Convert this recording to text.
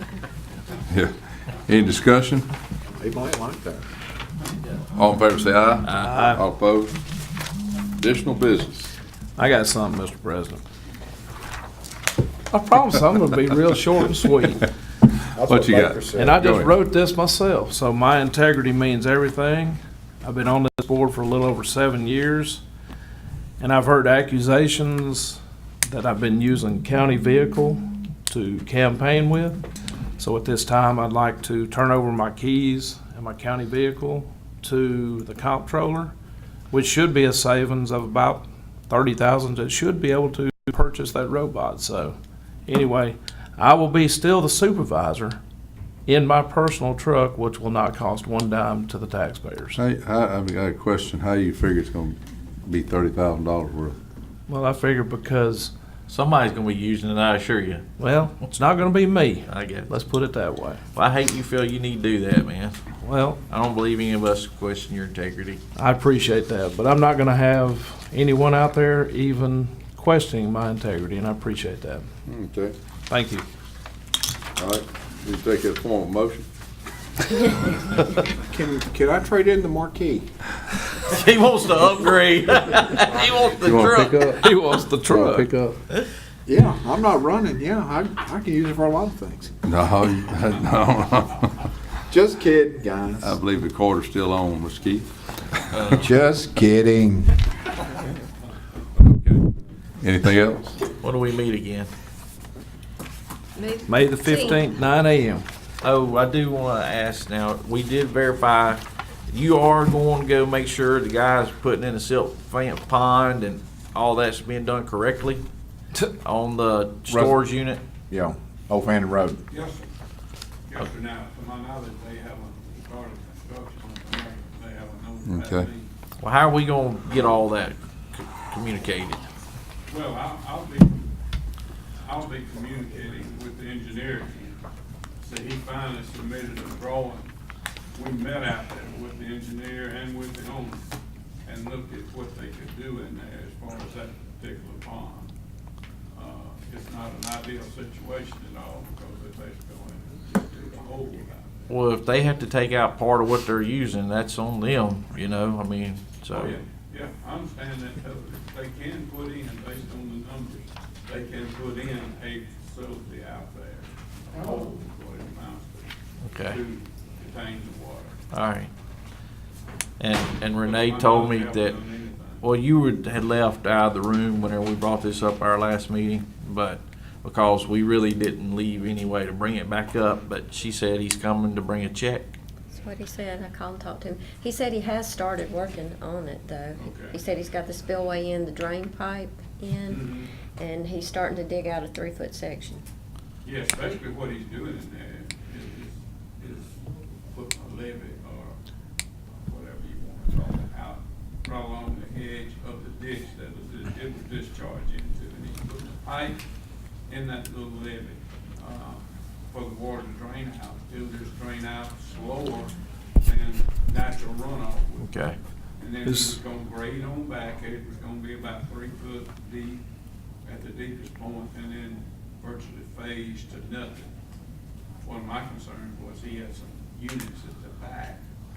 Yeah. Any discussion? They might like that. All in favor, say aye. Aye. All opposed? Additional business. I got something, Mr. President. I promise I'm gonna be real short and sweet. That's What you got? Baker said. And I Go just ahead. wrote this myself, so my integrity means everything. I've been on this board for a little over seven years, and I've heard accusations that I've been using county vehicle to campaign with. So at this time, I'd like to turn over my keys and my county vehicle to the comptroller, which should be a savings of about thirty thousand that should be able to purchase that robot. So anyway, I will be still the supervisor, in my personal truck, which will not cost one dime to the taxpayers. Hey, I, I got a question. How you figure it's gonna be thirty thousand dollars worth? Well, I figure because, Somebody's gonna be using it, I assure you. well, it's not going to be me. I get it. Let's put it that way. Well, I hate you feel you need to do that, man. Well, I don't believe any of us question your integrity. I appreciate that, but I'm not going to have anyone out there even questioning my integrity, and I appreciate that. Okay, Thank you. all right. We take it as a form of motion. Can, can I trade in the marquee? He wants to upgrade. He wants the You wanna pick truck. up? He wants the Wanna truck. Pick up? Yeah, I'm not running, yeah, I, I can use it for a lot of things. No, you- no, Just kidding, guys. I believe the quarter's still on, Mr. Keith. Just kidding. Okay. Anything else? When do we meet again? May the 15th, nine AM. Oh, I do wanna ask now, we did verify, you are going to go make sure the guy's putting in a silt fan pond and all that's being done correctly on the storage unit? Yeah, Old Fannin Road. Yes, sir. Yes, sir. Now, to my knowledge, they haven't started construction on the matter. They haven't notified Okay. me. Well, how are we gonna get all that c- communicated? Well, I'll, I'll be, I'll be communicating with the engineer again. So he finally submitted a drawing. We met out there with the engineer and with the owner and looked at what they could do in there as far as that particular pond. Uh, It's not an ideal situation at all because they're basically going to do the whole out there. Well, if they have to take out part of what they're using, that's on them, you know, I mean, Oh, so. yeah, yeah, I understand that totally. They can put in, based on the numbers, they can put in a facility out there, a hole, what it amounts to, Okay. to contain the water. All right. And, and But Renee my told me knowledge, they that, haven't done anything. well, you would, had left out of the room whenever we brought this up our last meeting, but because we really didn't leave any way to bring it back up, but she said he's coming to bring a check. That's what he said. I called and talked to him. He said he has started working on it, though. Okay. He said he's got the spillway in, the drain pipe in, Mm-hmm. and he's starting to dig out a three-foot section. Yes, basically what he's doing in there is, is, is putting a levee or whatever you want to call it out, right along the edge of the ditch that was, it would discharge into. And he's putting a pipe in that little levee, uh, for the water to drain out. It'll just drain out slower than natural runoff would. Okay. And then Is- it's gonna grade on back, it was gonna be about three foot deep at the deepest point, and then virtually phase to nothing. One of my concerns was he had some units at the back,